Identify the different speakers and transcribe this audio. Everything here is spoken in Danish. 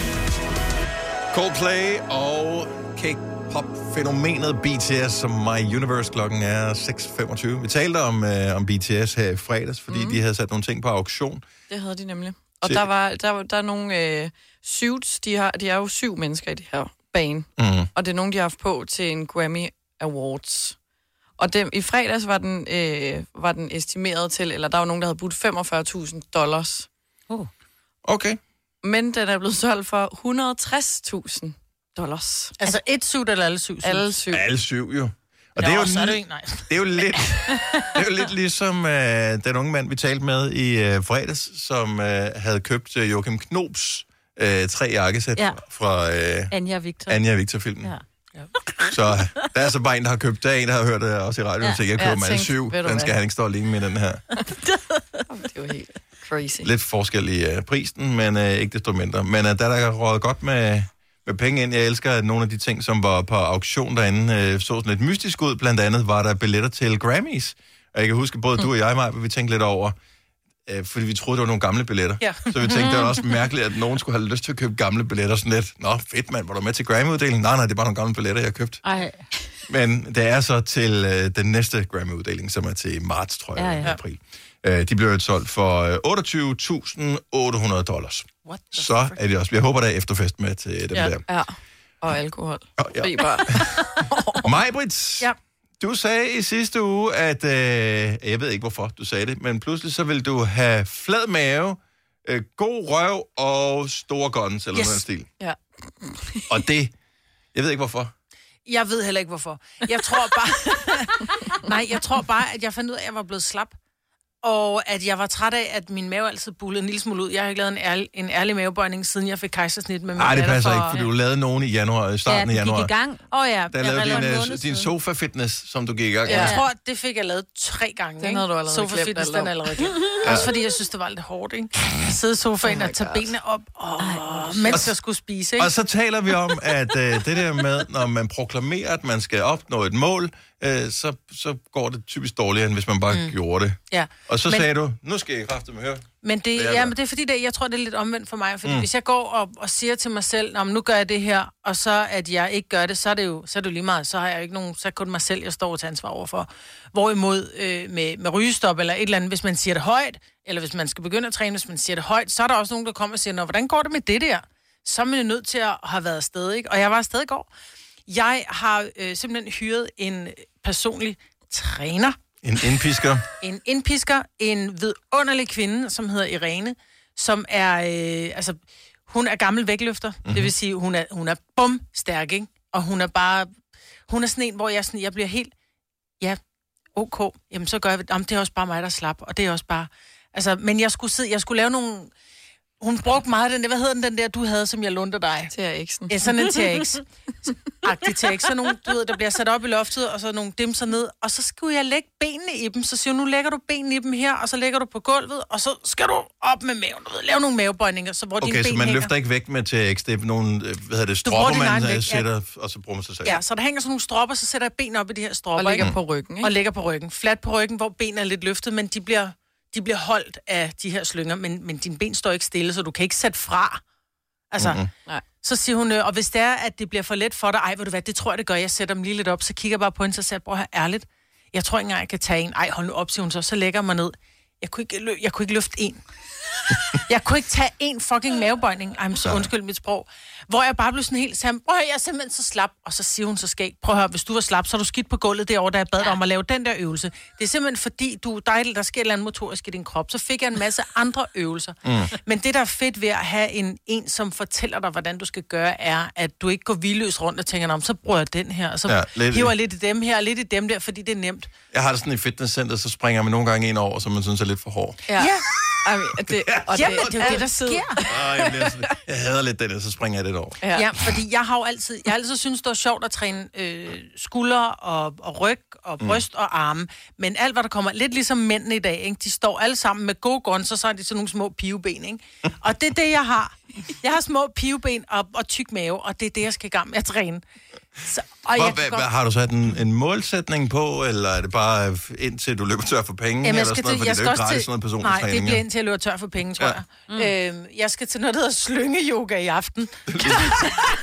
Speaker 1: Coldplay og Kate popfænomenet BTS, som My Universe klokken er 6.25. Vi talte om, øh, om BTS her i fredags, fordi mm. de havde sat nogle ting på auktion.
Speaker 2: Det havde de nemlig. Og
Speaker 1: Se.
Speaker 2: der, var, der, var- der er nogle øh, suits, de, har, de er jo syv mennesker i det her bane.
Speaker 1: Mm.
Speaker 2: Og det er nogen, de har haft på til en Grammy Awards. Og dem, i fredags var den, øh, var den estimeret til, eller der var nogen, der havde budt 45.000 dollars.
Speaker 3: Oh.
Speaker 1: Okay.
Speaker 2: Men den er blevet solgt for 160.000 dollars.
Speaker 3: Altså et suit eller alle syv suits?
Speaker 2: Alle syv.
Speaker 1: Alle syv jo. Og
Speaker 3: Nå,
Speaker 1: det er jo,
Speaker 3: så er det jo
Speaker 1: li-
Speaker 3: en, nej.
Speaker 1: det er jo lidt, det er jo lidt ligesom øh, den unge mand, vi talte med i øh, fredags, som øh, havde købt øh, Joachim Knobs øh, tre jakkesæt ja.
Speaker 4: Ja.
Speaker 1: fra øh,
Speaker 4: Anja og Victor.
Speaker 1: Anja og Victor-filmen. Ja.
Speaker 4: Ja.
Speaker 1: Så der er så bare en, der har købt der er en, der har hørt det også i radioen, ja.
Speaker 4: Ja.
Speaker 1: så jeg
Speaker 2: Ja,
Speaker 1: køber ja,
Speaker 2: jeg
Speaker 1: alle
Speaker 2: tænkte,
Speaker 1: syv.
Speaker 2: ved du
Speaker 1: Den skal
Speaker 2: hvad?
Speaker 1: han ikke stå alene med, den her.
Speaker 2: Det var helt crazy.
Speaker 1: Lidt forskel i øh, prisen, men øh, ikke desto mindre. Men øh, der er der rådet godt med, med penge ind. Jeg elsker, at nogle af de ting, som var på auktion derinde, øh, så sådan lidt mystisk ud. Blandt andet var der billetter til Grammys. Og jeg kan huske, både du og jeg, Maja, vi tænkte lidt over, øh, fordi vi troede, det var nogle gamle billetter.
Speaker 3: Ja.
Speaker 1: Så vi tænkte, det var også mærkeligt, at nogen skulle have lyst til at købe gamle billetter. Sådan lidt, nå fedt mand, var du med til Grammy-uddelingen? Nej, nej, det er bare nogle gamle billetter, jeg købte.
Speaker 4: Ej,
Speaker 1: Men det er så til øh, den næste Grammy-uddeling, som er til marts, tror jeg, ja,
Speaker 4: Ja,
Speaker 1: ja.
Speaker 4: ja.
Speaker 1: april. Øh, de blev jo solgt for øh, 28.800 dollars.
Speaker 3: What the
Speaker 1: Så er det også. Jeg håber, der er efterfest med til dem ja.
Speaker 3: Ja.
Speaker 1: der.
Speaker 2: Ja, og alkohol.
Speaker 1: Oh, ja.
Speaker 2: Fri bar.
Speaker 1: Majbrits,
Speaker 3: Ja.
Speaker 1: du sagde i sidste uge, at... Øh, jeg ved ikke, hvorfor du sagde det, men pludselig så ville du have flad mave, øh, god røv og store guns, eller yes.
Speaker 3: Yes.
Speaker 1: noget i den stil.
Speaker 2: Ja.
Speaker 1: Og det... Jeg ved ikke, hvorfor.
Speaker 3: Jeg ved heller ikke, hvorfor. Jeg tror bare... Nej, jeg tror bare, at jeg fandt ud af, at jeg var blevet slap. Og at jeg var træt af, at min mave altid bullede en lille smule ud. Jeg har ikke lavet en ærlig, en ærlig mavebøjning, siden jeg fik kejsersnit med min
Speaker 1: Nej, det
Speaker 3: datter
Speaker 1: passer
Speaker 3: for-
Speaker 1: ikke, for du lavede nogen i januar, i
Speaker 4: ja,
Speaker 1: starten
Speaker 4: den
Speaker 1: af januar.
Speaker 4: gik i gang.
Speaker 3: Åh oh, ja,
Speaker 1: Der
Speaker 3: jeg,
Speaker 1: lavede
Speaker 3: lavede en
Speaker 1: din,
Speaker 3: måned
Speaker 1: øh, din
Speaker 3: siden.
Speaker 1: sofa-fitness, som du gik i gang med.
Speaker 2: Ja.
Speaker 3: Jeg tror, det fik jeg lavet tre gange.
Speaker 2: Den
Speaker 3: ikke?
Speaker 2: havde du allerede
Speaker 3: Sofa
Speaker 2: glemt
Speaker 3: fitness,
Speaker 2: alt
Speaker 3: den
Speaker 2: om.
Speaker 3: er allerede glemt. Også fordi jeg synes, det var lidt hårdt, ikke? Sidde i sofaen oh og tage benene op, og, mens jeg skulle spise, ikke?
Speaker 1: Og så taler vi om, at øh, det der med, når man proklamerer, at man skal opnå et mål, øh, så, så går det typisk dårligere, end hvis man bare mm. gjorde det.
Speaker 3: Ja.
Speaker 1: Og så men,
Speaker 3: Men-
Speaker 1: sagde du, nu skal jeg kraftigt med høre.
Speaker 3: Men det,
Speaker 1: Hvad er
Speaker 3: ja,
Speaker 1: det?
Speaker 3: men det er fordi, det, jeg tror, det er lidt omvendt for mig. Fordi mm. hvis jeg går og, og siger til mig selv, "Nå, men nu gør jeg det her, og så at jeg ikke gør det, så er det jo, så er det jo lige meget. Så har jeg jo ikke nogen, så er det kun mig selv, jeg står til ansvar overfor. Hvorimod øh, med, med rygestop eller et eller andet, hvis man siger det højt, eller hvis man skal begynde at træne, hvis man siger det højt, så er der også nogen, der kommer og siger, Nå, hvordan går det med det der? Så er man jo nødt til at have været afsted, ikke? Og jeg var afsted i går. Jeg har øh, simpelthen hyret en øh, personlig træner
Speaker 1: En indpisker.
Speaker 3: en indpisker, en vidunderlig kvinde, som hedder Irene, som er, øh, altså, hun er gammel vægtløfter. Mm-hmm. Det vil sige, hun er, hun er bum stærk, ikke? Og hun er bare, hun er sådan en, hvor jeg, sådan, jeg bliver helt, ja, ok, jamen så gør jeg, jamen, det er også bare mig, der slap, og det er også bare, altså, men jeg skulle sidde, jeg skulle lave nogle, hun brugte meget den der, hvad hedder den, den der, du havde, som jeg lundte dig?
Speaker 2: Til Eriksen.
Speaker 3: Ja, sådan en TRX. Agtig TRX. Så nogle, du ved, der bliver sat op i loftet, og så nogle dimser ned. Og så skulle jeg lægge benene i dem. Så siger hun, nu lægger du benene i dem her, og så lægger du på gulvet, og så skal du op med maven. Du ved, lave nogle mavebøjninger, så hvor dine
Speaker 1: Okay,
Speaker 3: ben
Speaker 1: så man
Speaker 3: hænger.
Speaker 1: løfter ikke vægt med TX. Det er nogle, øh, hvad hedder det,
Speaker 3: bruger
Speaker 1: stropper,
Speaker 3: din
Speaker 1: man
Speaker 3: egen
Speaker 1: øh,
Speaker 3: vægt, ja.
Speaker 1: sætter, og så bruger man sig selv.
Speaker 3: Ja, så der hænger sådan nogle stropper, så sætter jeg ben op i de her
Speaker 2: Og
Speaker 3: stropper. ikke?
Speaker 2: ligger på ryggen, ikke?
Speaker 3: og ligger på ryggen. Flat på ryggen, hvor benene er lidt løftet, men de bliver, de bliver holdt af de her slynger, men, men dine ben står ikke stille, så du kan ikke sætte fra. Altså,
Speaker 2: Nej.
Speaker 3: mm-hmm. så siger hun, øh, og hvis det er, at det bliver for let for dig, ej, ved du hvad, det tror jeg, det gør, jeg sætter dem lige lidt op, så kigger jeg bare på hende, så siger jeg, bror her, ærligt, jeg tror ikke engang, jeg kan tage en. Ej, hold nu op, siger hun så, så lægger jeg mig ned. Jeg kunne ikke, lø- jeg kunne ikke løfte en. Jeg kunne ikke tage en fucking mavebøjning. Ej, men så undskyld mit sprog. Hvor jeg bare blev sådan helt sammen. Prøv at høre, jeg er simpelthen så slap. Og så siger hun så skæg. Prøv at høre, hvis du var slap, så er du skidt på gulvet derovre, da jeg bad dig om at lave den der øvelse. Det er simpelthen fordi, du, der, er, et- der sker et eller andet motorisk i din krop. Så fik jeg en masse andre øvelser. Mm. Men det, der er fedt ved at have en, en, som fortæller dig, hvordan du skal gøre, er, at du ikke går vildløst rundt og tænker, "Nå, men så bruger jeg den her, og så
Speaker 1: Ja,
Speaker 3: ja,
Speaker 1: lidt-
Speaker 3: lidt, hiver jeg lidt i dem her, og lidt i dem der, fordi det er nemt.
Speaker 1: Jeg har det sådan i fitnesscenter, så springer man nogle gange ind over, som man synes er lidt for hård.
Speaker 2: Ja.
Speaker 3: Ja.
Speaker 2: Ej, men det, og det,
Speaker 3: Jamen, det er jo det, der
Speaker 2: altid-
Speaker 3: sker.
Speaker 1: Ah, jeg, bliver sådan, jeg hader lidt det der, så springer jeg lidt over.
Speaker 2: Ja.
Speaker 3: Ja,
Speaker 2: ja.
Speaker 3: fordi jeg har jo altid, jeg har altid synes, det var sjovt at træne øh, skulder og, og ryg og bryst mm. og arme. Men alt, hvad der kommer, lidt ligesom mændene i dag, ikke? de står alle sammen med gode guns, og så har de sådan nogle små piveben. Ikke? Og det er det, jeg har. Jeg har små piveben og, og tyk mave, og det er det, jeg skal i gang med at træne. Så, og
Speaker 1: Hvor,
Speaker 3: jeg
Speaker 1: hvad,
Speaker 3: kan
Speaker 1: hvad,
Speaker 3: godt...
Speaker 1: har du så en, en målsætning på, eller er det bare øh, indtil du løber tør for penge?
Speaker 3: Jamen,
Speaker 1: eller
Speaker 3: jeg skal
Speaker 1: sådan noget,
Speaker 3: til,
Speaker 1: fordi
Speaker 3: jeg
Speaker 1: det
Speaker 3: skal
Speaker 1: er jo ikke
Speaker 3: også
Speaker 1: gratis,
Speaker 3: til,
Speaker 1: sådan noget
Speaker 3: nej,
Speaker 1: personstræning.
Speaker 3: det bliver
Speaker 1: jo.
Speaker 3: indtil jeg løber tør for penge, tror
Speaker 1: Ja.
Speaker 3: jeg. Mm. Øhm, jeg skal til noget, der hedder slynge-yoga i aften.
Speaker 4: Oh